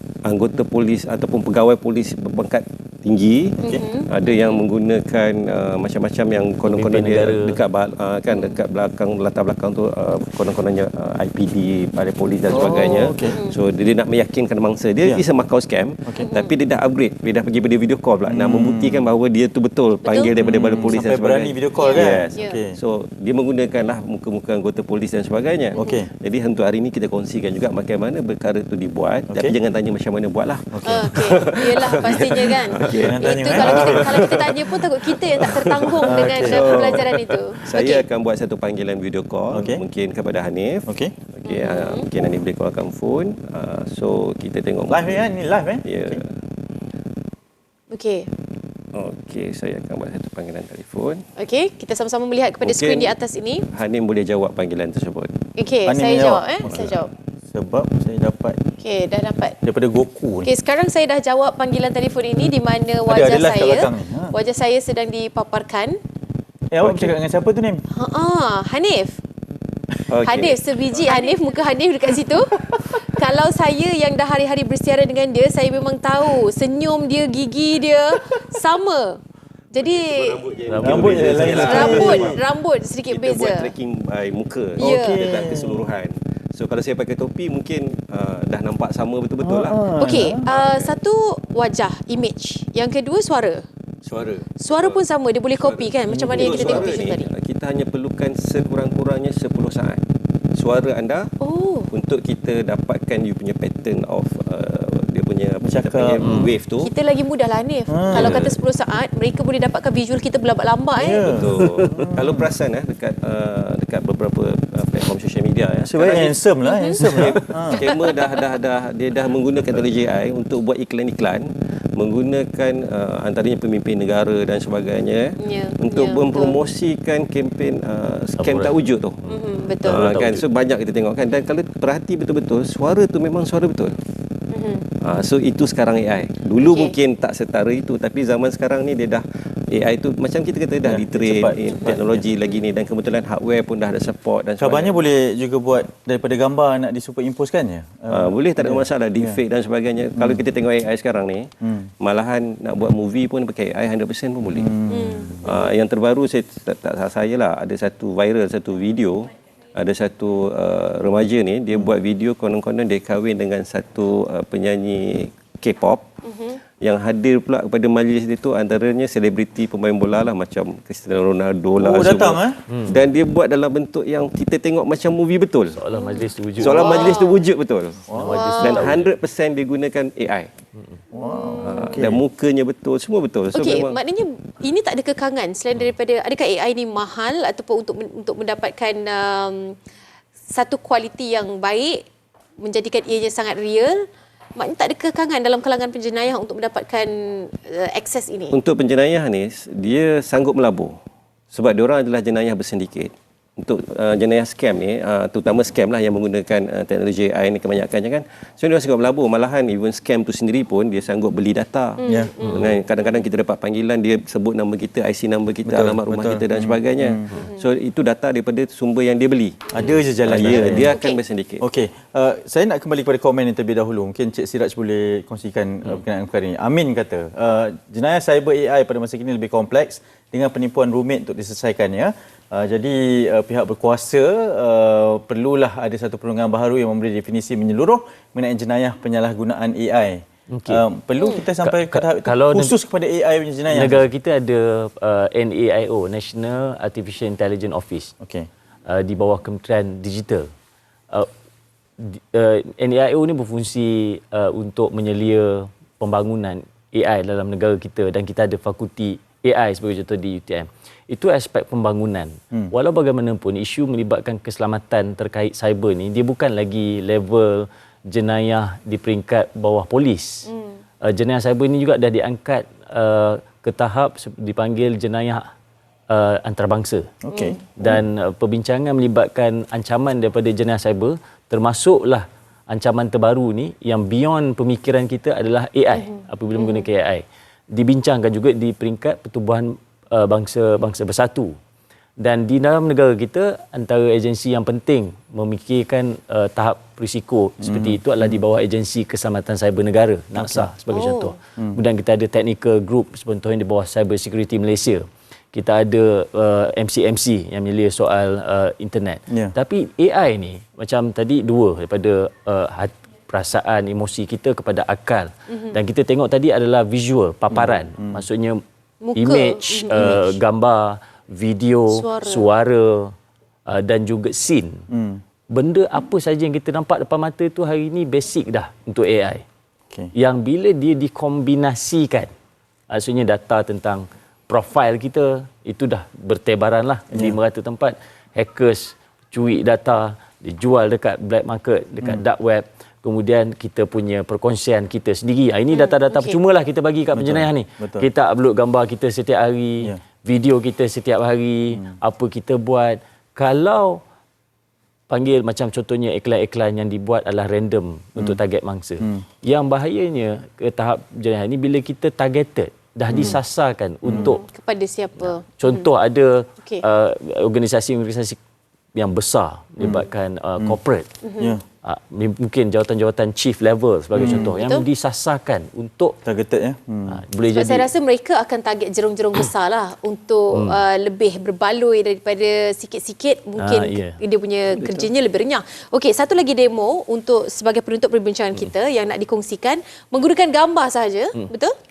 anggota polis ataupun pegawai polis berpangkat tinggi okay. ada yang menggunakan uh, macam-macam yang konon-konon dia negara. dekat uh, kan dekat belakang latar belakang tu uh, konon-kononnya uh, IPD pada polis dan sebagainya. okey. So dia, dia nak meyakinkan mangsa dia yeah. is a Macau scam okay. tapi dia dah upgrade dia dah pergi pada video call pula nak membuktikan bahawa dia tu betul, panggil daripada bala polis Hmm. Sampai dan sebagainya. berani video call kan? Yes. Ya. Okey. So dia menggunakanlah muka-muka anggota polis dan sebagainya. Okey. Jadi untuk hari ini kita kongsikan juga bagaimana perkara tu dibuat Okey. tapi jangan tanya macam mana buatlah. Okey. Yelah pastinya kan. Okey. Jangan tanya, Itu eh. kalau kita kalau kita tanya pun takut kita yang tak tertanggung dengan Okey. uh, pembelajaran itu. Saya Okey. akan buat satu panggilan video call Okey. mungkin kepada Hanif. Okey. Okey, uh, mungkin Hanif boleh callkan phone. Uh, so kita tengok Live ni kan? Ni live eh? Ya. Okey. Okey, saya akan buat satu panggilan telefon. Okey, kita sama-sama melihat kepada Mungkin- skrin di atas ini. Hanif boleh jawab panggilan tersebut. Okey, saya menjawab. jawab eh. Saya jawab. Sebab saya dapat Okey, dah dapat. daripada Goku ni. Okey, sekarang saya dah jawab panggilan telefon ini di mana wajah ada saya. Ha. wajah saya sedang dipaparkan. Eh, awak bercakap dengan siapa tu Nim? Ha ah, Hanif. Okey. Hanif sebiji Hanif muka Hanif dekat situ. Kalau saya yang dah hari-hari bersiaran dengan dia, saya memang tahu senyum dia, gigi dia sama. Jadi Rambut lain rambut rambut sedikit kita buat beza. tracking by muka. Ya. Okey. Tak keseluruhan. So kalau saya pakai topi mungkin uh, dah nampak sama betul-betul lah. Okey, uh, satu wajah, image. Yang kedua suara. Suara. Suara pun sama, dia boleh copy kan macam mana yang kita tengok tadi. uh, Kita hanya perlukan sekurang-kurangnya 10 saat. Suara anda Oh. untuk kita dapatkan you punya pattern of uh, punya apa kita Bercakap. panggil wave tu. Kita lagi mudah lah Hanif. Kalau kata 10 saat, mereka boleh dapatkan visual kita berlambat-lambat eh. Ya. Betul. Kalau perasan eh dekat uh, dekat beberapa uh, platform social media ya. Sebenarnya ni handsome lah, handsome lah. Skamer dah dah dah dia dah menggunakan teknologi AI untuk buat iklan-iklan menggunakan uh, antaranya pemimpin negara dan sebagainya eh, Ya, untuk ya, betul. mempromosikan kempen uh, scam Laporan. tak wujud tu. Mhm, betul. Uh, kan so banyak kita tengok kan dan kalau perhati betul-betul suara tu memang suara betul. Uh, so itu sekarang AI. Dulu Okey. mungkin tak setara itu tapi zaman sekarang ni dia dah AI tu macam kita kata dah Ya, ditrain cepat, eh, cepat. teknologi lagi ni dan kebetulan hardware pun dah ada support dan Kabarnya sebagainya. boleh juga buat daripada gambar nak disuperimposekan je. Uh, boleh tak ada masalah deepfake dan sebagainya. Kalau kita tengok AI sekarang ni, malahan nak buat movie pun pakai AI 100% pun boleh. Uh, yang terbaru saya tak, tak salah saya lah ada satu viral satu video ada satu uh, remaja ni dia buat video konon-konon dia kahwin dengan satu uh, penyanyi K-pop yang hadir pula kepada majlis itu antaranya selebriti pemain bola lah macam Cristiano Ronaldo lah Oh, semua. datang, eh? dan dia buat dalam bentuk yang kita tengok macam movie betul Seolah majlis tu wujud. Soalan majlis tu wujud betul. Wow. Dan 100% digunakan AI. Wow. Dan mukanya betul, semua betul. So Okey, memang maknanya ini tak ada kekangan selain daripada adakah AI ni mahal ataupun untuk untuk mendapatkan um, satu kualiti yang baik menjadikan ianya sangat real maknanya tak ada kekangan dalam kalangan penjenayah untuk mendapatkan uh, akses ini. untuk penjenayah ni dia sanggup melabur. Sebab dia orang adalah jenayah bersindiket. Untuk uh, jenayah scam ni, uh, terutama scam lah yang menggunakan uh, teknologi AI ni kebanyakannya kan. So dia sanggup melabur. Malahan even scam tu sendiri pun dia sanggup beli data. Ya. Dan kadang-kadang kita dapat panggilan dia sebut nama kita, IC number kita, Betul, alamat rumah betul. kita dan sebagainya. So itu data daripada sumber yang dia beli. Ada je jalan. Ah, ya, dia akan Okey. bersindiket. Okey, uh, saya nak kembali kepada komen yang terlebih dahulu. Mungkin Cik Siraj boleh kongsikan uh, berkenaan perkara ini. Amin kata, uh, jenayah cyber AI pada masa kini lebih kompleks dengan penipuan rumit untuk diselesaikannya. Uh, jadi uh, pihak berkuasa uh, perlulah ada satu perundingan baharu yang memberi definisi menyeluruh mengenai jenayah penyalahgunaan AI. Okey. Uh, perlu kita sampai ke Ka- tahap itu kalau khusus kepada AI punya jenayah. Negara kita ada uh, NAIO, National Artificial Intelligence Office. Okey. uh, di bawah Kementerian Digital. Uh, di- uh, NAIO ni berfungsi uh, untuk menyelia pembangunan AI dalam negara kita dan kita ada fakulti AI sebagai contoh di UTM. Itu aspek pembangunan. Hmm. Walau bagaimanapun isu melibatkan keselamatan terkait cyber ni dia bukan lagi level jenayah di peringkat bawah polis. Hmm. Uh, jenayah cyber ni juga dah diangkat uh, ke tahap dipanggil jenayah uh, antarabangsa. Okey. Dan uh, perbincangan melibatkan ancaman daripada jenayah cyber termasuklah ancaman terbaru ni yang beyond pemikiran kita adalah AI apabila menggunakan AI. Dibincangkan juga di peringkat pertubuhan uh, bangsa bangsa bersatu. Dan di dalam negara kita antara agensi yang penting memikirkan uh, tahap risiko seperti itu adalah di bawah agensi keselamatan cyber negara NACSA sebagai Oh. contoh. Kemudian kita ada technical group contohnya di bawah Cyber Security Malaysia. Kita ada uh, MCMC yang menyelia soal uh, internet. Ya. Tapi AI ni macam tadi dua daripada uh, perasaan emosi kita kepada akal. Mm-hmm. Dan kita tengok tadi adalah visual, paparan. Mm-hmm. Maksudnya Muka, image, mhm, uh, gambar, video, Suara. suara, uh, dan juga scene. Hmm. Benda apa saja yang kita nampak depan mata tu hari ini basic dah untuk AI. Okey. Yang bila dia dikombinasikan, maksudnya data tentang profil kita, itu dah bertebaran lah di merata tempat. Hackers curi data, dijual dekat black market, dekat dark web. Kemudian kita punya perkongsian kita sendiri. Ah, Ini data-data okey. percuma lah kita bagi kat penjenayah ni. betul. Kita upload gambar kita setiap hari, Ya. video kita setiap hari, apa kita buat. Kalau panggil macam contohnya iklan-iklan yang dibuat adalah random untuk target mangsa. Yang bahayanya ke tahap jenayah ni bila kita targeted, dah disasarkan untuk Kepada siapa? contoh ada Okey. uh, organisasi-organisasi yang besar, melibatkan uh, corporate. Ya. Uh, mungkin jawatan-jawatan chief level sebagai contoh yang Betul. disasarkan untuk Targeted ya. Hmm. uh, boleh Sebab jadi saya rasa mereka akan target jerung-jerung besar lah untuk uh, lebih berbaloi daripada sikit-sikit mungkin Ah, ya. dia punya kerjanya lebih renyah. Okey, satu lagi demo untuk sebagai penutup perbincangan kita yang nak dikongsikan menggunakan gambar sahaja, betul?